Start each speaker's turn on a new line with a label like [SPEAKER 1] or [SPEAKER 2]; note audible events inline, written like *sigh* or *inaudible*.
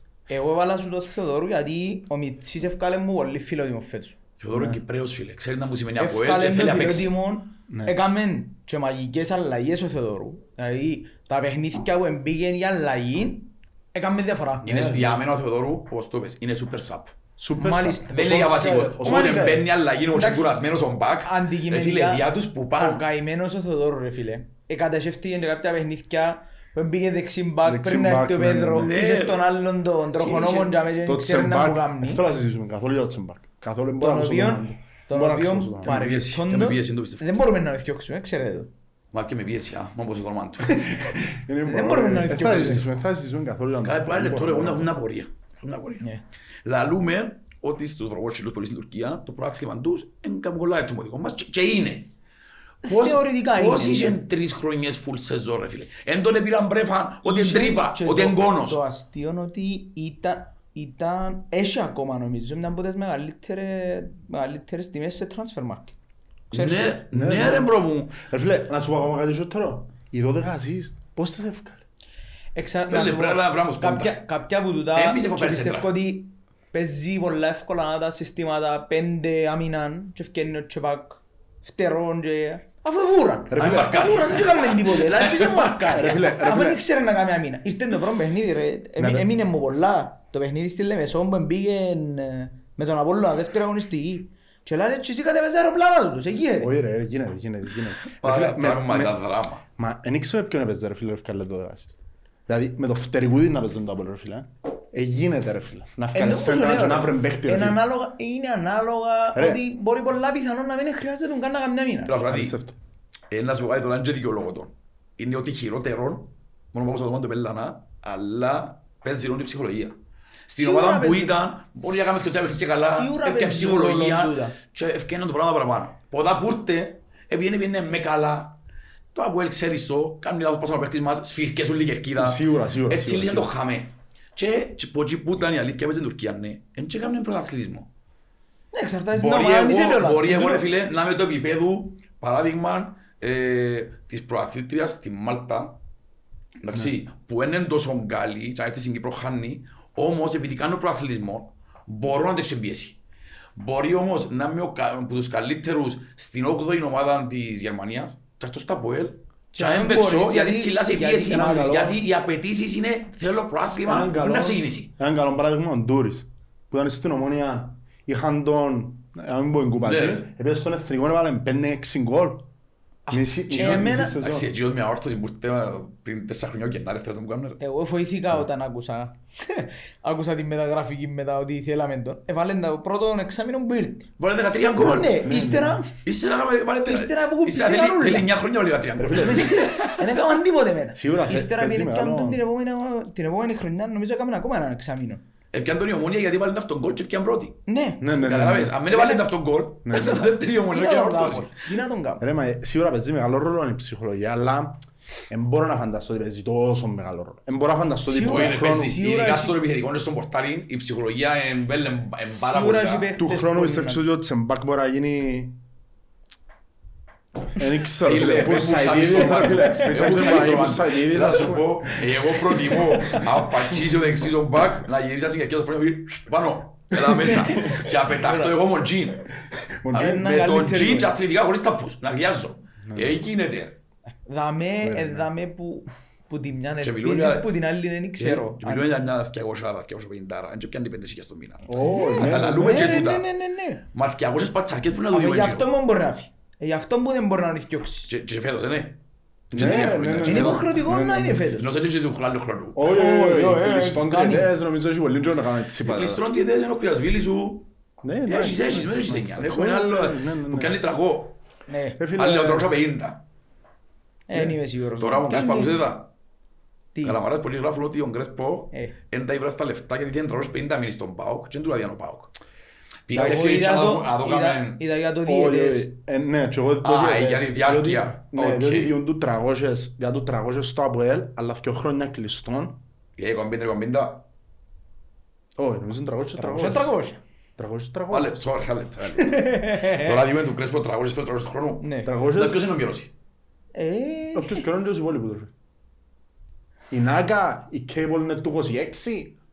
[SPEAKER 1] Εγώ έβαλα σου το Θεοδόρου γιατί ο Μιτσής ευκάλε μου πολύ φιλότιμο φέτος.
[SPEAKER 2] Θεοδόρου είναι Κυπρέος, φίλε. Ξέρει να μου σημαίνει από ελ
[SPEAKER 1] Ευκάλε
[SPEAKER 2] και θέλει
[SPEAKER 1] το
[SPEAKER 2] να παίξει.
[SPEAKER 1] φιλότιμο,
[SPEAKER 3] Ναι.
[SPEAKER 1] έκαμε και μαγικές αλλαγές ο Θεοδόρου. Δηλαδή τα παιχνίδια που εμπήγαινε για αλλαγή, έκαμε διαφορά.
[SPEAKER 2] Είναι
[SPEAKER 3] Ναι.
[SPEAKER 2] σου- Για μένα ο Θεοδόρου, όπως το είπες, είναι super sub.
[SPEAKER 3] Σούπερ
[SPEAKER 1] Μάλιστα.
[SPEAKER 3] σαν.
[SPEAKER 2] Δεν λέει για βασικός.
[SPEAKER 1] Ναι, Μάλιστα.
[SPEAKER 2] Όσο δεν μπαίνει αλλαγή, όσο είναι
[SPEAKER 1] Εντάξει.
[SPEAKER 2] κουρασμένος ο Μπακ, ρε φίλε,
[SPEAKER 1] Αντικειμενικά,
[SPEAKER 2] διά τους που
[SPEAKER 1] Ο
[SPEAKER 2] πάνε.
[SPEAKER 1] καημένος ο Θεοδόρου ρε φίλε. Εκατασχεύτηκε σε κάποια παιχνίδια που μπήκε δεξί μπακ
[SPEAKER 3] Δεξί
[SPEAKER 1] πριν να
[SPEAKER 3] μπακ,
[SPEAKER 1] έρθει ο
[SPEAKER 3] ναι, ναι,
[SPEAKER 1] Πέδρο.
[SPEAKER 2] ναι.
[SPEAKER 1] Είχε στον άλλον τον τροχονόμον για μέσα
[SPEAKER 3] Το
[SPEAKER 1] δεν ξέρει να μου
[SPEAKER 3] τσεμπάρ. Δεν
[SPEAKER 1] κάνει.
[SPEAKER 3] θέλω να συζητήσουμε καθόλου για το τσεμπάρ. Καθόλου δεν μπορώ
[SPEAKER 1] Τον
[SPEAKER 3] να ακούσω
[SPEAKER 1] οποίον τον
[SPEAKER 3] Μπορώ να
[SPEAKER 1] οποίον
[SPEAKER 3] ακούσω τον άλλον.
[SPEAKER 2] πίεση, και με
[SPEAKER 1] παρελθόντος
[SPEAKER 2] πίεση, το πιστεύω.
[SPEAKER 1] δεν μπορούμε να με διώξουμε, ξέρετε το.
[SPEAKER 2] Μα και με πίεση, α, μόνο πως το
[SPEAKER 1] *laughs*
[SPEAKER 2] όνομα του.
[SPEAKER 1] Δεν μπορούμε να
[SPEAKER 3] Ε, Θα
[SPEAKER 1] δικαιολογήσουμε.
[SPEAKER 3] συζητήσουμε, θα συζητήσουμε καθόλου για το
[SPEAKER 2] Κάτι που
[SPEAKER 3] τσεμπάρ.
[SPEAKER 2] άλλο τώρα,
[SPEAKER 3] Μπορώ
[SPEAKER 2] έχουν
[SPEAKER 3] να-
[SPEAKER 2] έχουν απορία. Έχουν απορία.
[SPEAKER 1] Λοιπόν. Ναι.
[SPEAKER 2] Λαλούμε ότι στους δρομόσυλους πολύ στην Τουρκία το πρόθυμα τους είναι καμπολάει το μοδικό μας και- και είναι. Πώς-
[SPEAKER 1] Θεωρητικά
[SPEAKER 2] Πώς
[SPEAKER 1] είναι.
[SPEAKER 2] είχε τρεις χρονιές full σεζόν ρε φίλε. Εν τότε πήραν μπρέφα ότι είναι
[SPEAKER 1] Είχε
[SPEAKER 2] τρύπα,
[SPEAKER 1] και
[SPEAKER 2] ότι είναι
[SPEAKER 1] το-
[SPEAKER 2] κόνος.
[SPEAKER 1] Το αστείο είναι ότι ήταν, ήταν, έχει ακόμα νομίζω, ήταν από τις μεγαλύτερες, μεγαλύτερες τιμές σε transfer market. Ξέρεις το.
[SPEAKER 2] Ναι,
[SPEAKER 3] ναι,
[SPEAKER 2] ναι
[SPEAKER 3] ναι.
[SPEAKER 2] ρε μπρο μου.
[SPEAKER 3] Ρε φίλε, να σου πω ακόμα κάτι σωτρό. Οι 12 assist, πώς τις έβγαλε.
[SPEAKER 1] Εξα...
[SPEAKER 2] Πέλε,
[SPEAKER 1] να σου πω,
[SPEAKER 2] πρέπει να πράγμα σπόντα.
[SPEAKER 1] κάποια, κάποια που τούτα
[SPEAKER 2] Ε, πιστεύω
[SPEAKER 1] και
[SPEAKER 2] πέρασε
[SPEAKER 1] πιστεύω
[SPEAKER 2] πράγμα.
[SPEAKER 1] ότι παίζει πολλά εύκολα τα συστήματα πέντε αμυνάν και ευκαινεί ο Τσεπακ φτερών και... Αφού εβούραν.
[SPEAKER 3] Ρε
[SPEAKER 2] Αν
[SPEAKER 3] φίλε,
[SPEAKER 2] μαρκάρει.
[SPEAKER 1] Εβούραν δεν έκαμε τίποτε, Δηλαδή, αλλά έτσι δεν
[SPEAKER 3] Ρε
[SPEAKER 1] μαρκάρει.
[SPEAKER 3] φίλε, ρε
[SPEAKER 1] Αφού
[SPEAKER 3] φίλε.
[SPEAKER 1] δεν ξέρει να κάνει αμύνα. Ήρθε το πρώτο παιχνίδι ρε, Εμεί-
[SPEAKER 3] Ναι, ρε.
[SPEAKER 1] έμεινε μου πολλά. Το παιχνίδι στη Λεμεσό που πήγε με τον Απόλλωνα δεύτερη αγωνιστική. Και λέει έτσι εσύ κατέβαιζε αεροπλάνα τους, Ε, εγίνεται.
[SPEAKER 3] Όχι ρε, γίνεται, γίνεται, γίνεται. Ρε φίλε,
[SPEAKER 2] Πάρα
[SPEAKER 3] με-
[SPEAKER 2] πράγμα
[SPEAKER 3] με-
[SPEAKER 2] τα δράμα.
[SPEAKER 3] Μα δεν ήξερα ποιον έπαιζε ρε φίλε, έβγαλε 12 assist. Δηλαδή με το φτερικούδι να παίζουν τα πολλά ρε φίλε. Ε, γίνεται ρε φίλε. Να
[SPEAKER 1] Ενώ
[SPEAKER 3] βγάλει
[SPEAKER 1] σου
[SPEAKER 3] σέντρα
[SPEAKER 1] λέω,
[SPEAKER 3] και να
[SPEAKER 1] Ε, ρε,
[SPEAKER 3] βρει παίχτη ρε
[SPEAKER 1] είναι
[SPEAKER 3] φίλε.
[SPEAKER 1] ανάλογα- Είναι ανάλογα
[SPEAKER 3] Ρε.
[SPEAKER 1] ότι μπορεί πολλά πιθανόν να μην χρειάζεται τον καν να κάνει μια μήνα.
[SPEAKER 2] Θέλω να σου πω κάτι.
[SPEAKER 3] Απίστευτο.
[SPEAKER 2] Ε, να σου πω κάτι, τώρα είναι και δικαιολόγο τον. Είναι ότι χειρότερον, μόνο που άκουσα το μάτι του Πελανά, αλλά παίζει ρόλο η ψυχολογία. Στην
[SPEAKER 1] Σίγουρα
[SPEAKER 2] ομάδα που
[SPEAKER 1] παίζει.
[SPEAKER 2] ήταν, μπορεί να κάνουμε και τα παιχνίδια καλά,
[SPEAKER 1] Σίγουρα
[SPEAKER 2] έπιανε
[SPEAKER 1] παίζει
[SPEAKER 2] ψυχολογία
[SPEAKER 1] ρόλο τούτα.
[SPEAKER 2] και ευκαιναν το πράγμα παραπάνω. Ποδά που ήρθε, επειδή είναι με καλά, το Αποέλ ξέρεις το, κάνει λάθος πάσα να παίχτης μας, σφυρκές όλη η κερκίδα.
[SPEAKER 3] Σίγουρα, σίγουρα,
[SPEAKER 2] Έτσι
[SPEAKER 3] σίγουρα,
[SPEAKER 2] λίγο το
[SPEAKER 3] σίγουρα.
[SPEAKER 2] χαμέ. Και και από εκεί που ήταν η αλήθεια παίζει στην Τουρκία, ναι, δεν και έκαμε πρωταθλητισμό.
[SPEAKER 1] Ναι, εξαρτάται στην
[SPEAKER 2] Μπορεί
[SPEAKER 1] ομάδα, εμείς δεν
[SPEAKER 2] εγώ,
[SPEAKER 1] λέω
[SPEAKER 2] μπορεί
[SPEAKER 1] λάθος.
[SPEAKER 2] εγώ ρε φίλε να είμαι το επίπεδο, παράδειγμα, ε, της προαθλήτριας στη Μάλτα, εντάξει, που δεν είναι τόσο καλή, και αν έρθει στην Κύπρο χάνει, όμως επειδή κάνω προαθλητισμό, μπορώ να το ξεπιέσει. Μπορεί όμως να είμαι ο κα- από τους καλύτερους στην 8η ομάδα της Γερμανίας, και αυτό στα ΠΟΕΛ, και
[SPEAKER 1] Και
[SPEAKER 2] αν
[SPEAKER 1] δεν
[SPEAKER 2] παίξω,
[SPEAKER 1] μπορείς,
[SPEAKER 2] γιατί
[SPEAKER 1] γιατί-
[SPEAKER 2] ψηλά σε
[SPEAKER 1] γιατί
[SPEAKER 2] πίεση,
[SPEAKER 3] έναν καλό-
[SPEAKER 2] γιατί οι απαιτήσεις είναι θέλω προάθλημα
[SPEAKER 3] Έναν
[SPEAKER 2] πριν
[SPEAKER 3] καλό-
[SPEAKER 2] να ξεκινήσει.
[SPEAKER 3] Έναν καλό παράδειγμα ο Ντούρις που ήταν στην Ομόνια. Είχαν τον, να μην πω εγκουπατζή,
[SPEAKER 2] Ναι.
[SPEAKER 3] έπαιζε στον εθνικό έβαλε 5-6 γκολ. Μισή-
[SPEAKER 1] και
[SPEAKER 3] μισή-
[SPEAKER 1] εμένα-
[SPEAKER 3] μισή σεζόν.
[SPEAKER 2] Εντάξει, έτσι μια όρθωση που ήρθε πριν τέσσερα χρόνια ο Γενάρη, θες να μου κάνουν.
[SPEAKER 1] Εγώ φοηθήκα όταν άκουσα. *laughs* Άκουσα τη μεταγραφική μετά ότι θέλαμε τον. Ε, Έβαλε το πρώτο εξάμεινο που ήρθε.
[SPEAKER 2] Βάλε 13 γκολ.
[SPEAKER 1] Ναι, ύστερα
[SPEAKER 2] Ύστερα να βάλετε...
[SPEAKER 1] Ύστερα που κουμπιστεί
[SPEAKER 2] Ύστερα θέλει-
[SPEAKER 1] κανούλα.
[SPEAKER 2] Θέλει 9 χρόνια βάλε 13 γκολ.
[SPEAKER 1] ναι. *laughs* δεν έκαναν τίποτε εμένα.
[SPEAKER 3] Σίγουρα, θε-
[SPEAKER 1] Ύστερα
[SPEAKER 3] παίζει
[SPEAKER 1] πήρε-
[SPEAKER 3] μεγάλο.
[SPEAKER 1] πιάνουν την επόμενη- την επόμενη χρονιά νομίζω έκαναν ακόμα έναν εξάμεινο.
[SPEAKER 2] Έπιαν τον η ομόνια γιατί βάλε αυτόν γκολ και έφτιαν πρώτη.
[SPEAKER 1] Ναι.
[SPEAKER 3] Ναι, ναι, ναι, ναι.
[SPEAKER 2] Καταλάβες, αν δεν βάλε αυτόν γκολ, *laughs* ήταν δεύτερη η
[SPEAKER 1] Τι
[SPEAKER 2] ομόνια
[SPEAKER 1] να
[SPEAKER 2] και
[SPEAKER 1] τον
[SPEAKER 2] όρθωση.
[SPEAKER 1] κάνω, Τι να τον κάνω.
[SPEAKER 3] Ρε, μα, ε, σίγουρα παίζει μεγάλο ρόλο η ψυχολογία, αλλά δεν μπορώ να φανταστώ ότι παίζει τόσο μεγάλο ρόλο. Δεν μπορώ να φανταστώ ότι
[SPEAKER 1] Σίγουρα
[SPEAKER 3] του
[SPEAKER 1] είναι,
[SPEAKER 2] Όχι,
[SPEAKER 1] χρόνου.
[SPEAKER 3] χρόνου,
[SPEAKER 2] παίζει.
[SPEAKER 1] Σίγουρα
[SPEAKER 2] Ειδικά
[SPEAKER 1] έχει-
[SPEAKER 2] στον επιθετικό και στον πορτάρι, η ψυχολογία είναι πάρα πολύ.
[SPEAKER 1] Σίγουρα έχει παίχτες
[SPEAKER 3] του
[SPEAKER 1] που
[SPEAKER 3] χρόνου
[SPEAKER 1] είναι-
[SPEAKER 3] πιστεύω ότι ο Τσεμπάκ μπορεί να γίνει... Δεν ξέρω,
[SPEAKER 2] Φίλε,
[SPEAKER 3] φίλε,
[SPEAKER 2] πες μου
[SPEAKER 3] πού
[SPEAKER 2] σαλίζω,
[SPEAKER 3] σαϊδίδης, ρε φίλε.
[SPEAKER 2] Πες
[SPEAKER 3] Πού
[SPEAKER 2] μου
[SPEAKER 3] σαϊδίδης,
[SPEAKER 2] σαλίζω,
[SPEAKER 3] πού
[SPEAKER 2] Βάν.
[SPEAKER 3] σαϊδίδης,
[SPEAKER 2] Θα
[SPEAKER 3] ας
[SPEAKER 2] σου
[SPEAKER 3] πούμε.
[SPEAKER 2] πω, ε, εγώ προτιμώ αν πατσίσει ο δεξής ο μπακ να γυρίσει στην κερκίδα του πρώτου και να πει, «Σ, πάνω, έλα μέσα και να πεταχτώ εγώ μοντζίν.
[SPEAKER 1] Μοντζίν.
[SPEAKER 2] Με τον
[SPEAKER 1] Καλύτερη
[SPEAKER 2] τζιν και
[SPEAKER 1] δουλειά.
[SPEAKER 2] αθλητικά χωρίς ταπούς, να γλιάζω. Ε, γίνεται.
[SPEAKER 1] Δαμέ, ε, δαμέ που που τη μια
[SPEAKER 2] Και
[SPEAKER 1] είναι
[SPEAKER 2] μιλούν
[SPEAKER 1] επίσης,
[SPEAKER 2] για- Ε,
[SPEAKER 1] που την άλλη δεν ξέρω.
[SPEAKER 2] Και μιλούν για μια 200, 250, αν και πιάνει 5.000 στο μήνα.
[SPEAKER 3] Ω, ναι,
[SPEAKER 2] Αλλά
[SPEAKER 3] ναι,
[SPEAKER 2] λούμε
[SPEAKER 1] Ναι,
[SPEAKER 2] και
[SPEAKER 1] ρε,
[SPEAKER 2] τούτα.
[SPEAKER 1] ναι, ναι, ναι.
[SPEAKER 2] Μα 200 πατσαρκές που να το
[SPEAKER 1] Αφού
[SPEAKER 2] δούμε
[SPEAKER 1] Γι'
[SPEAKER 2] έτσι.
[SPEAKER 1] αυτό μου μπορεί να φύγει. Ε, Γι' αυτό που δεν μπορεί να νιώξει.
[SPEAKER 2] Και- Και φέτος, ε, ναι.
[SPEAKER 3] Ναι,
[SPEAKER 2] Και
[SPEAKER 3] ναι,
[SPEAKER 2] τέτοια
[SPEAKER 3] ναι,
[SPEAKER 2] χρόνια,
[SPEAKER 3] ναι,
[SPEAKER 2] και
[SPEAKER 1] Είναι
[SPEAKER 3] ναι.
[SPEAKER 2] φέτος.
[SPEAKER 1] υποχρεωτικό να είναι φέτος.
[SPEAKER 2] Ενώ σε τέτοιες του χρόνου χρόνου.
[SPEAKER 3] Όχι,
[SPEAKER 2] ε,
[SPEAKER 3] όχι,
[SPEAKER 1] Ω, ω, ω,
[SPEAKER 3] όχι,
[SPEAKER 1] ω,
[SPEAKER 3] ε, κλειστόν
[SPEAKER 1] κάνει.
[SPEAKER 3] κριτές, νομίζω έχει πολύ τζόρο να κάνει τσίπα.
[SPEAKER 2] Κλειστρών τι ιδέες είναι ο Κρυασβίλης
[SPEAKER 3] Ναι,
[SPEAKER 2] Ε,
[SPEAKER 3] εντάξει,
[SPEAKER 2] Έχεις, έχεις,
[SPEAKER 3] εντάξει,
[SPEAKER 2] δεν έχεις
[SPEAKER 3] εντάξει.
[SPEAKER 2] εννιά. Έχουμε ένα
[SPEAKER 3] Ναι, ναι,
[SPEAKER 2] άλλο
[SPEAKER 3] ναι,
[SPEAKER 2] που
[SPEAKER 3] ναι.
[SPEAKER 2] κάνει τραγό.
[SPEAKER 1] Ναι,
[SPEAKER 3] Ε, φίλε,
[SPEAKER 2] Άλλο τρώσα 50.
[SPEAKER 1] Ε, δεν είμαι σίγουρος.
[SPEAKER 2] Τώρα ο
[SPEAKER 1] Κάνει-
[SPEAKER 2] Γκρέσπα ακούσετε
[SPEAKER 1] Τι.
[SPEAKER 2] Καλαμαράς πολλοί γράφουν ότι ο Γκρέσπο
[SPEAKER 1] Ε.
[SPEAKER 2] δεν τα ήβρα στα λεφτά γιατί δεν τραγούσε 50 μήνες στον ΠΑΟΚ και δεν του λαδιάνε ο ΠΑΟΚ. Πιστεύεις
[SPEAKER 1] Εγώ
[SPEAKER 2] ότι
[SPEAKER 1] Ε, είδα
[SPEAKER 2] αν
[SPEAKER 1] το-
[SPEAKER 2] αν το
[SPEAKER 1] είδα-
[SPEAKER 2] κάμεν-
[SPEAKER 1] Είδα για το
[SPEAKER 3] Όχι,
[SPEAKER 1] DLS.
[SPEAKER 3] όχι. Ε, Ναι, και εγώ το
[SPEAKER 2] Α,
[SPEAKER 3] διότι-
[SPEAKER 2] για τη
[SPEAKER 3] διότι-
[SPEAKER 2] διάρκεια.
[SPEAKER 3] Ναι,
[SPEAKER 2] Οκ.
[SPEAKER 3] διότι διούν του 300, διά του 300 στο ΑΠΟΕΛ, αλλά δυο χρόνια κλειστόν.
[SPEAKER 2] Ε, 50, 50.
[SPEAKER 1] Ε,
[SPEAKER 3] Όχι, νομίζω είναι 300, 300.
[SPEAKER 1] 300.
[SPEAKER 3] Τραγώσεις,
[SPEAKER 2] Άλλε,
[SPEAKER 3] τραγώσεις.
[SPEAKER 2] sorry, άλλε,
[SPEAKER 3] *laughs*
[SPEAKER 2] άλλε. Τώρα δούμε του Κρέσπο 300 φορές του χρόνου.
[SPEAKER 1] Ναι.
[SPEAKER 2] Εντάξει,
[SPEAKER 3] Τραγώσεις.
[SPEAKER 2] ποιος είναι ο Μιώλος.
[SPEAKER 1] Ε,
[SPEAKER 3] Ο πιο καιρό είναι τους υπόλοιπους, ρε. Η Νάκα, η Cable είναι του 26.